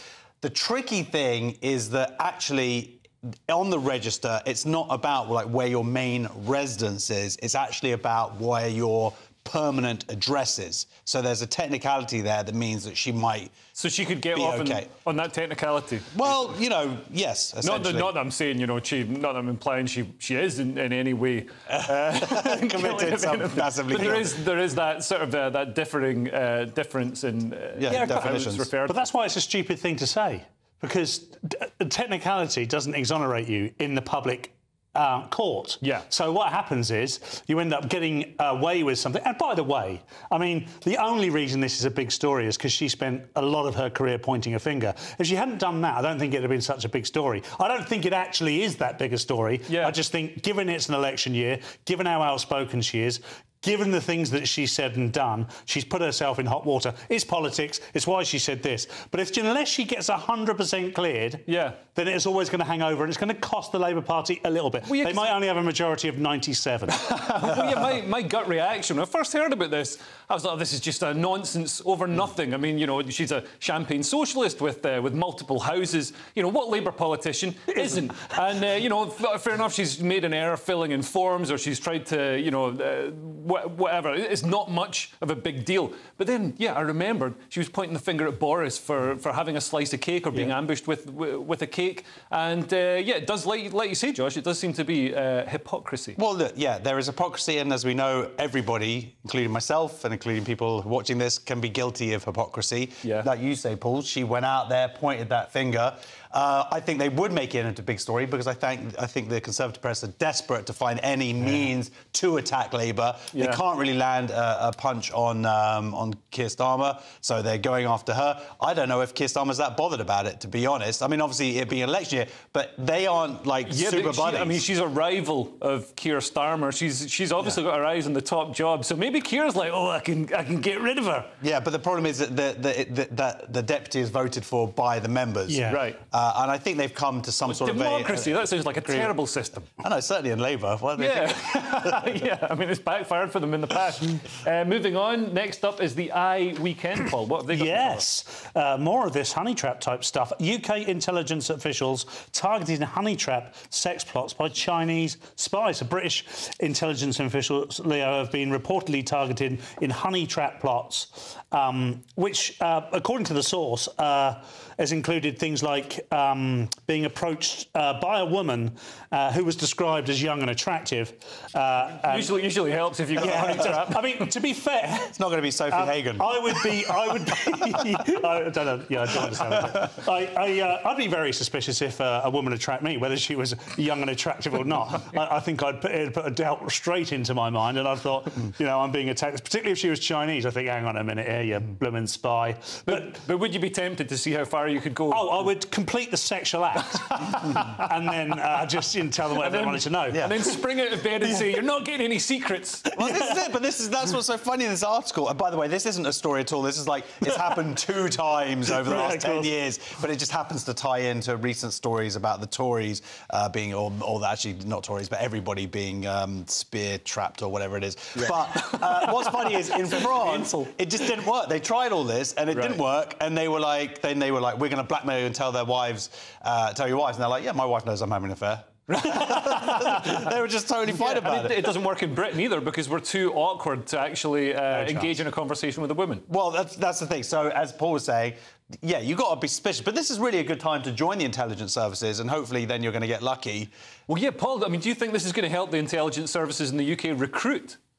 The tricky thing is that actually on the register, it's not about like where your main residence is. It's actually about where your permanent address is. So there's a technicality there that means that she might. So she could get off on- okay. on, that technicality. Well, you know, yes. Not that, not that I'm saying, you know, she, not that I'm implying she, she is in, in any way uh, Committed some massively But there guilty. is there is that sort of uh, that differing uh, difference in uh, Yeah, how it's definitions. referred. But that's why it's a stupid thing to say, because technicality doesn't exonerate you in the public uh, court. Yeah. So what happens is you end up getting away with something. And by the way, I mean the only reason this is a big story is because she spent a lot of her career pointing a finger. If she hadn't done that, I don't think it'd have been such a big story. I don't think it actually is that big a story. Yeah. I just think, given it's an election year, given how outspoken she is. Given the things that she said and done, she's put herself in hot water. It's politics. It's why she said this. But if, unless she gets 100% cleared, Yeah. then it's always going to hang over and it's going to cost the Labour Party a little bit. Well, yeah, they might only have a majority of 97. well, yeah, my, my gut reaction when I first heard about this, I was like, this is just a nonsense over nothing. I mean, you know, she's a champagne socialist with uh, with multiple houses. You know, what Labour politician isn't? And, uh, you know, f- fair enough, she's made an error filling in forms or she's tried to, you know, uh, wh- whatever. It's not much of a big deal. But then, yeah, I remembered she was pointing the finger at Boris for, for having a slice of cake or being ambushed with, with with a cake. And, uh, yeah, it does, like, like you say, Josh, it does seem to be uh, hypocrisy. Well, look, yeah, there is hypocrisy, and as we know, everybody, including myself and including people watching this, can be guilty of hypocrisy. Yeah. Like you say, Paul, she went out there, pointed that finger. Uh, I think they would make it into a big story because I think I think the Conservative press are desperate to find any means to attack Labour. Yeah. They can't really land a, a punch on um, on Keir Starmer, so they're going after her. I don't know if Keir Starmer's that bothered about it, to be honest. I mean, obviously it being election year, but they aren't like Yeah, super but she, buddies. I mean, she's a rival of Keir Starmer. She's she's obviously got her eyes on the top job. So maybe Keir's like, oh, I can I can get rid of her. Yeah, but the problem is that the, the, the, that the deputy is voted for by the members. Yeah. Right. Uh, and I think they've come to some sort Democracy, of a, that sounds like a terrible system. I know, certainly in Labour. Yeah, yeah. I mean, it's backfired for them in the past. Uh, moving on, next up is the I Weekend, Paul. What have they got? Yes, uh, more of this honey trap type stuff. UK intelligence officials targeted honey trap sex plots by Chinese spies. So British intelligence officials, Leo, have been reportedly targeted in honey trap plots, um, which, uh, according to the source, uh, has included things like um, being approached uh, by a woman uh, who was described as young and attractive. Uh, and- Usually, usually helps if you've got a honey trap. I mean, to be fair, It's not going to be Sofie um, Hagen. I would be. I would be. I don't know. Yeah, I don't understand. That. I, I, uh, I'd be very suspicious if uh, a woman attracted me, whether she was young and attractive or not. I, I think I'd put, it'd put a doubt straight into my mind, and I thought, you know, I'm being attacked. Particularly if she was Chinese, I think, hang on a minute here, you blooming spy. But, But would you be tempted to see how far you could go? oh, I would complete the sexual act, and then uh, just you know, tell them whatever they wanted to know. And then spring out of bed and say, You're not getting any secrets. Well, this is it, but this is that's what's so funny in this article. And by the way, this isn't a story at all. This is like it's happened two times over the last of ten course. years, but it just happens to tie into recent stories about the Tories uh, being, or, or actually not Tories, but everybody being um, spear trapped or whatever it is. But uh, what's funny is in France, it just didn't work. They tried all this and it didn't work, and they were like, then they were like, we're going to blackmail you and tell their wives, uh, tell your wives, and they're like, yeah, my wife knows I'm having an affair. they were just totally fine Yeah, about it, it. it doesn't work in Britain either because we're too awkward to actually uh, engage in a conversation with a woman. Well, that's, that's the thing. So, as Paul was saying, yeah, you've got to be suspicious. But this is really a good time to join the intelligence services, and hopefully then you're going to get lucky. Well, yeah, Paul, I mean, do you think this is going to help the intelligence services in the UK recruit?